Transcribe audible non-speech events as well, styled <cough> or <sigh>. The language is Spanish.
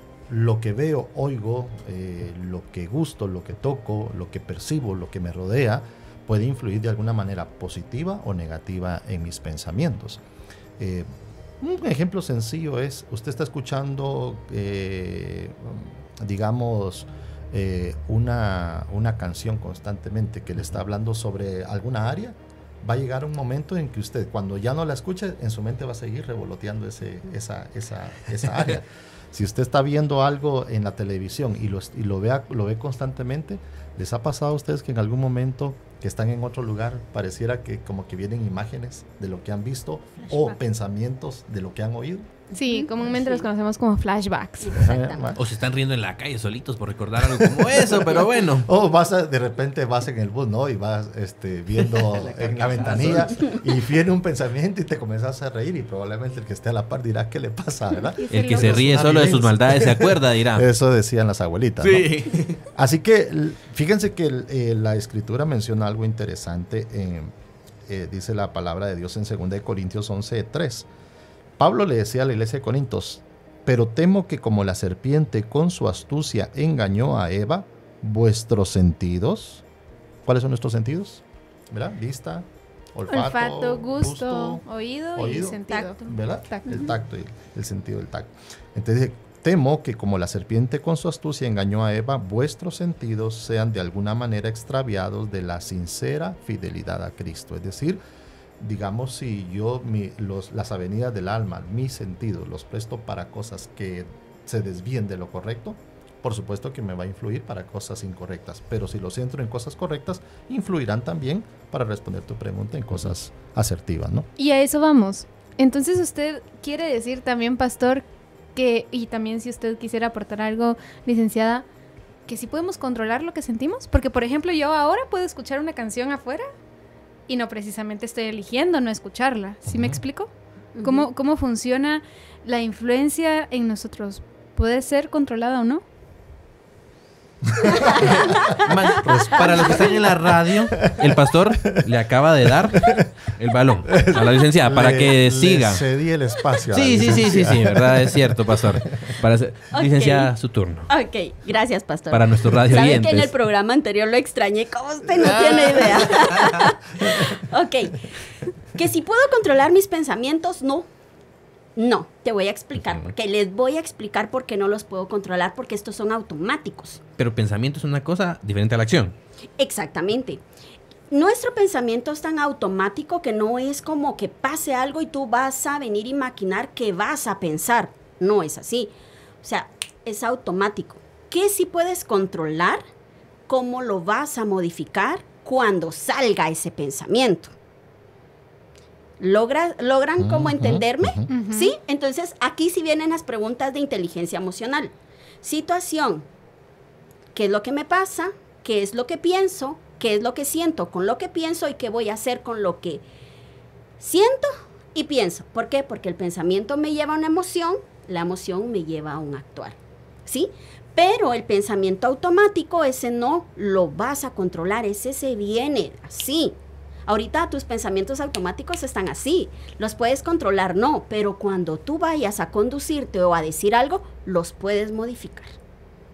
lo que veo, oigo, lo que gusto, lo que toco, lo que percibo, lo que me rodea, puede influir de alguna manera positiva o negativa en mis pensamientos. un ejemplo sencillo es, usted está escuchando digamos, eh, una, una canción constantemente que le está hablando sobre alguna área, va a llegar un momento en que usted, cuando ya no la escuche, en su mente va a seguir revoloteando ese, esa, esa, esa área. <laughs> si usted está viendo algo en la televisión y lo, y lo, vea, lo ve constantemente, ¿les ha pasado a ustedes que en algún momento que están en otro lugar, pareciera que como que vienen imágenes de lo que han visto o pensamientos de lo que han oído? Sí, comúnmente los conocemos como flashbacks. O se están riendo en la calle solitos por recordar algo como eso, pero bueno. <laughs> O vas de repente vas en el bus, ¿no? Y vas este, viendo <laughs> en la ventanilla y viene un pensamiento y te comienzas a reír y probablemente el que esté a la par dirá, ¿qué le pasa, verdad? <laughs> El que se ríe solo de sus maldades se acuerda, dirá. Eso decían las abuelitas, sí. Así que fíjense que eh, la escritura menciona algo interesante. Eh, dice la palabra de Dios en 2 Corintios 11, 3 Pablo le decía a la iglesia de Corintios, pero temo que como la serpiente con su astucia engañó a Eva, vuestros sentidos, ¿cuáles son nuestros sentidos? ¿Verdad? Vista, olfato, gusto, oído, y sentido. ¿Verdad? El tacto y el sentido del tacto. Entonces temo que como la serpiente con su astucia engañó a Eva, vuestros sentidos sean de alguna manera extraviados de la sincera fidelidad a Cristo. Es decir, digamos, si yo los, las avenidas del alma, mis sentidos, los presto para cosas que se desvíen de lo correcto, por supuesto que me va a influir para cosas incorrectas. Pero si los centro en cosas correctas, influirán también para responder tu pregunta en cosas asertivas, ¿no? Y a eso vamos. Entonces usted quiere decir también, pastor, que, y también si usted quisiera aportar algo, licenciada, que si podemos controlar lo que sentimos. Porque, por ejemplo, yo ahora puedo escuchar una canción afuera y no precisamente estoy eligiendo no escucharla. ¿Sí me explico? ¿Cómo, ¿Cómo funciona la influencia en nosotros? ¿Puede ser controlada o no? <laughs> Pues, para los que están en la radio, el pastor le acaba de dar el balón a la licenciada para que siga. Le cedí el espacio. Sí, sí, sí, sí, sí, verdad, es cierto, pastor. Para licenciada, su turno. Ok, gracias, pastor. Para nuestro radio ¿Sabe que en el programa anterior lo extrañé? Como usted no tiene idea. <laughs> ok. Que si puedo controlar mis pensamientos, no no, te voy a explicar, porque les voy a explicar por qué no los puedo controlar, porque estos son automáticos. Pero pensamiento es una cosa diferente a la acción. Exactamente. Nuestro pensamiento es tan automático que no es como que pase algo y tú vas a venir y maquinar que vas a pensar. No es así. O sea, es automático. ¿Qué sí puedes controlar? ¿Cómo lo vas a modificar cuando salga ese pensamiento? ¿Logra, ¿Logran cómo entenderme? ¿Sí? Entonces, aquí sí vienen las preguntas de inteligencia emocional. Situación. ¿Qué es lo que me pasa? ¿Qué es lo que pienso? ¿Qué es lo que siento con lo que pienso? ¿Y qué voy a hacer con lo que siento y pienso? ¿Por qué? Porque el pensamiento me lleva a una emoción, la emoción me lleva a un actuar. ¿Sí? Pero el pensamiento automático, ese no lo vas a controlar, ese se viene así. Ahorita tus pensamientos automáticos están así, los puedes controlar, no, pero cuando tú vayas a conducirte o a decir algo, los puedes modificar.